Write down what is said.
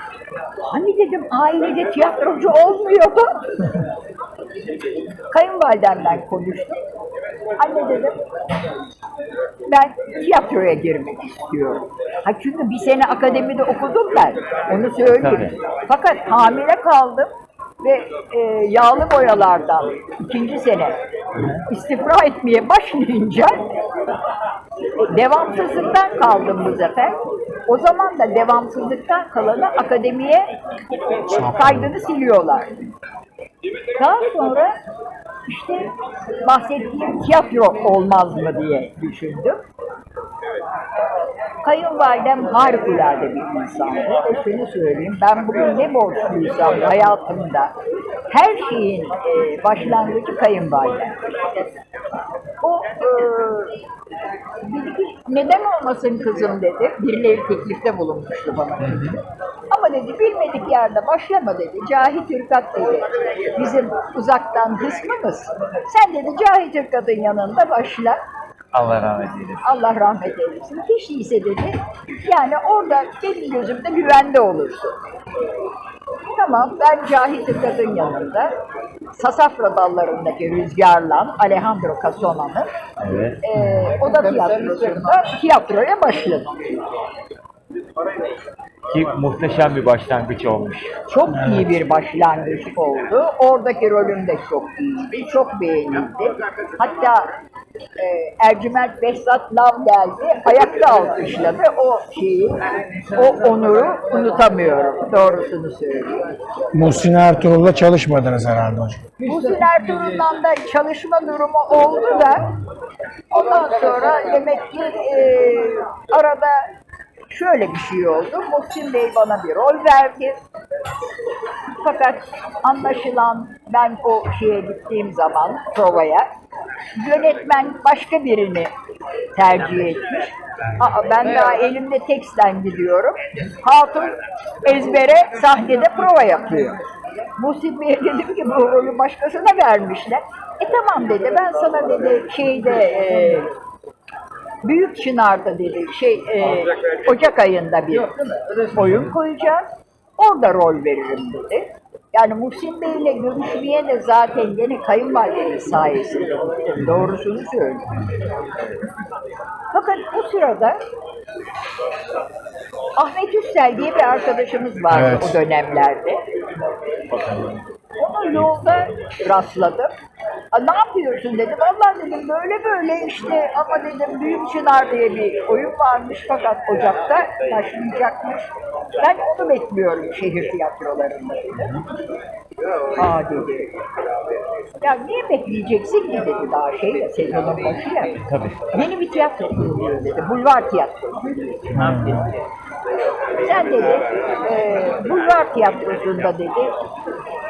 Hani dedim ailede tiyatrocu olmuyordu. Kayınvalidemden konuştum. Anne dedim ben tiyatroya girmek istiyorum. Ha çünkü bir sene akademide okudum ben. Onu söyleyeyim. Tabii. Fakat hamile kaldım ve e, yağlı boyalardan ikinci sene istifra etmeye başlayınca devamsızlıktan kaldım bu sefer. O zaman da devamsızlıktan kalanı akademiye kaydını siliyorlar. Daha sonra işte bahsettiğim tiyatro olmaz mı diye düşündüm. Kayınvalidem harikulade bir insandı. Ve şunu söyleyeyim, ben bugün ne borçluysam hayatımda her şeyin e, başlangıcı kayınvalidem. O e, dedi ki neden olmasın kızım dedi. Birileri teklifte bulunmuştu bana. Ama dedi bilmedik yerde başlama dedi. Cahit Ürkat dedi. Bizim uzaktan kısmımız. Sen dedi Cahit Ürkat'ın yanında başla. Allah rahmet eylesin. Allah rahmet eylesin. Hiç değilse dedi. Yani orada benim gözümde güvende olursun. Tamam ben Cahit Ürkat'ın yanında Sasafra dallarındaki rüzgarla Alejandro Casona'nın Evet. eee o da tiyatrosunda tiyatroya başladım. Ki muhteşem bir başlangıç olmuş. Çok iyi bir başlangıç oldu. Oradaki rolüm de çok iyiydi. Çok beğenildi. Hatta e, Ercüment Behzat Lav geldi. Ayakta alkışladı. O şeyi, o onuru unutamıyorum. Doğrusunu söyleyeyim. Muhsin Ertuğrul'la çalışmadınız herhalde hocam. Muhsin Ertuğrul'dan da çalışma durumu oldu da ondan sonra demek ki e, arada şöyle bir şey oldu. Muhsin Bey bana bir rol verdi. Fakat anlaşılan ben o şeye gittiğim zaman provaya yönetmen başka birini tercih etmiş. Aa, ben daha elimde tekstten gidiyorum. Hatun ezbere sahnede prova yapıyor. Muhsin Bey'e dedim ki bu rolü başkasına vermişler. E tamam dedi ben sana dedi şeyde e, Büyük Çınar'da dedi şey e, Ocak ayında bir oyun koyacağız. Orada rol veririm dedi. Yani Muhsin Bey'le görüşmeye de zaten gene kayınvalidenin sayesinde. Doğrusunu söylüyorum. Fakat o sırada Ahmet Üstel diye bir arkadaşımız vardı Evet. o dönemlerde. Onu yolda rastladım. "Aa, Ne yapıyorsun dedi. Vallahi dedim böyle böyle işte ama dedim Büyük Çınar diye bir oyun varmış fakat Ocak'ta başlayacakmış. Ben onu bekliyorum şehir tiyatrolarında dedim. Aa dedi. Ya niye bekleyeceksin ki dedi daha şey ya sezonun başı ya. Tabii. Yeni bir tiyatro kuruluyor dedi. Bulvar tiyatrosu. Sen dedi, e, bulvar tiyatrosunda dedi,